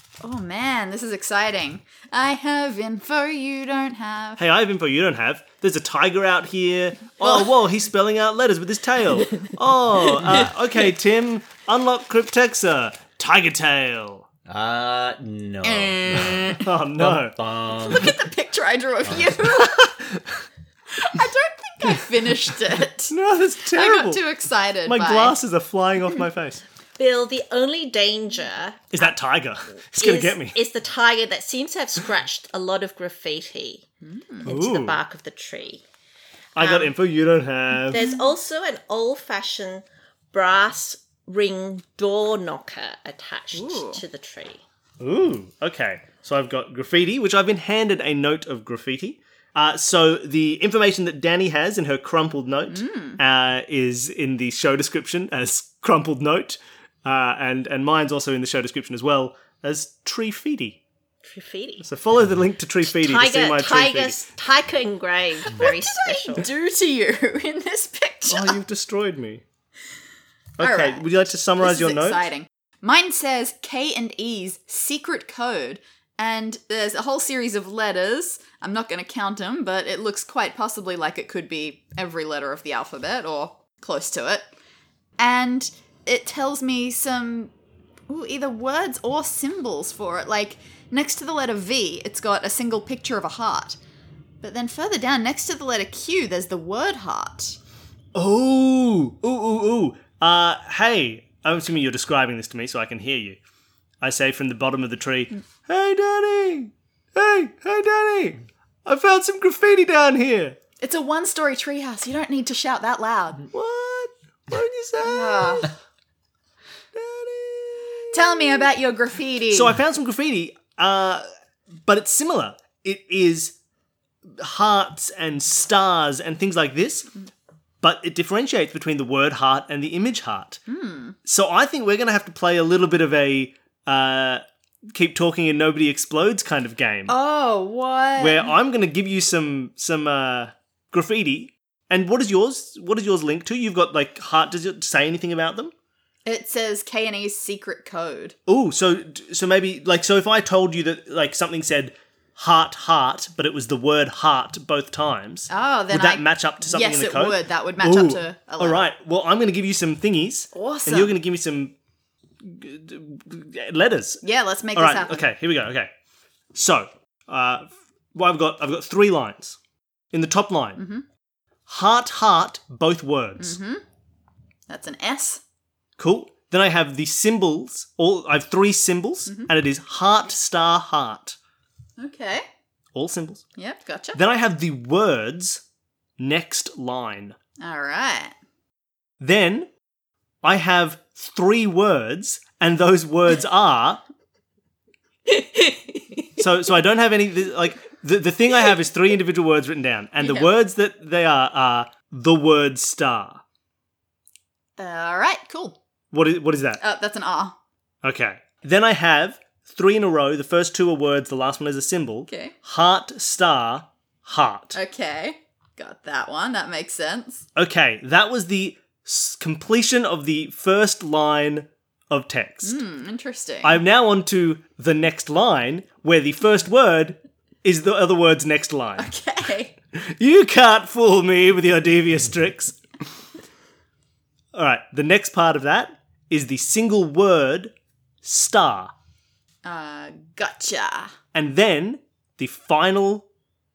Oh man, this is exciting. I have info you don't have. Hey, I have info you don't have. There's a tiger out here. Oh, whoa, he's spelling out letters with his tail. Oh, uh, okay, Tim. Unlock Cryptexa. Tiger tail. Uh, no. Eh. Oh no. Um, Look at the picture I drew of you. I don't think I finished it. No, that's I terrible. got too excited. My by- glasses are flying off my face. Bill, the only danger Is that tiger? It's gonna is, get me. is the tiger that seems to have scratched a lot of graffiti into the Hmm. Ooh. bark of the tree. I um, got info you don't have. There's also an old fashioned brass ring door knocker attached to the tree. Ooh, okay. So I've got graffiti, which I've been handed a note of graffiti. Uh, so the information that Danny has in her crumpled note Mm. uh, is in the show description as crumpled note, uh, and and mine's also in the show description as well as tree feety. Graffiti. So follow the link to tree feety to see Tiger, my tree tiger, feety. tiger engraved. Very special. do to you in this picture? Oh, you've destroyed me. All Okay, right. would you like to summarize This your is note? exciting. Mine says K and E's secret code, and there's a whole series of letters. I'm not going to count them, but it looks quite possibly like it could be every letter of the alphabet or close to it. And it tells me some ooh, either words or symbols for it. Like next to the letter V, it's got a single picture of a heart. But then further down, next to the letter Q, there's the word heart. Oh, ooh, ooh, ooh. Uh, hey, I'm assuming you're describing this to me so I can hear you. I say from the bottom of the tree, Hey, Danny! Hey, hey, Danny! I found some graffiti down here! It's a one story treehouse. You don't need to shout that loud. What? What did you say? Ah. Danny! Tell me about your graffiti. So I found some graffiti, uh, but it's similar. It is hearts and stars and things like this, but it differentiates between the word heart and the image heart. So I think we're going to have to play a little bit of a uh, keep talking and nobody explodes kind of game, oh, what? where I'm going to give you some some uh, graffiti. And what is yours? What is yours linked to? You've got like heart. Does it say anything about them? it says K and E's secret code. Oh, so so maybe like so if I told you that like something said heart heart, but it was the word heart both times. Oh, then would that I- match up to something yes, in the it code? would. That would match Ooh, up to. A all letter. right. Well, I'm going to give you some thingies, Awesome. and you're going to give me some g- d- g- letters. Yeah, let's make all this right. happen. Okay. Here we go. Okay. So, uh, well, I've got I've got three lines. In the top line, Mm-hmm. heart heart, both words. That's an S. Cool. Then I have the symbols. All I have three symbols, and it is heart, star, heart. Okay. All symbols. Yep, gotcha. Then I have the words next line. All right. Then I have three words, and those words are. so so I don't have any th- like the the thing I have is three individual words written down, and the Yeah. words that they are are the word star. All right, cool. What is what is that? Oh, that's an R. Okay. Then I have three in a row. The first two are words. The last one is a symbol. Okay. Heart star heart. Okay. Got that one. That makes sense. Okay, that was the s- completion of the first line of text. Hmm, interesting. I'm now on to the next line, where the first word is the other word's next line. okay. You can't fool me with your devious tricks. All right, the next part of that is the single word star. Uh, gotcha. And then the final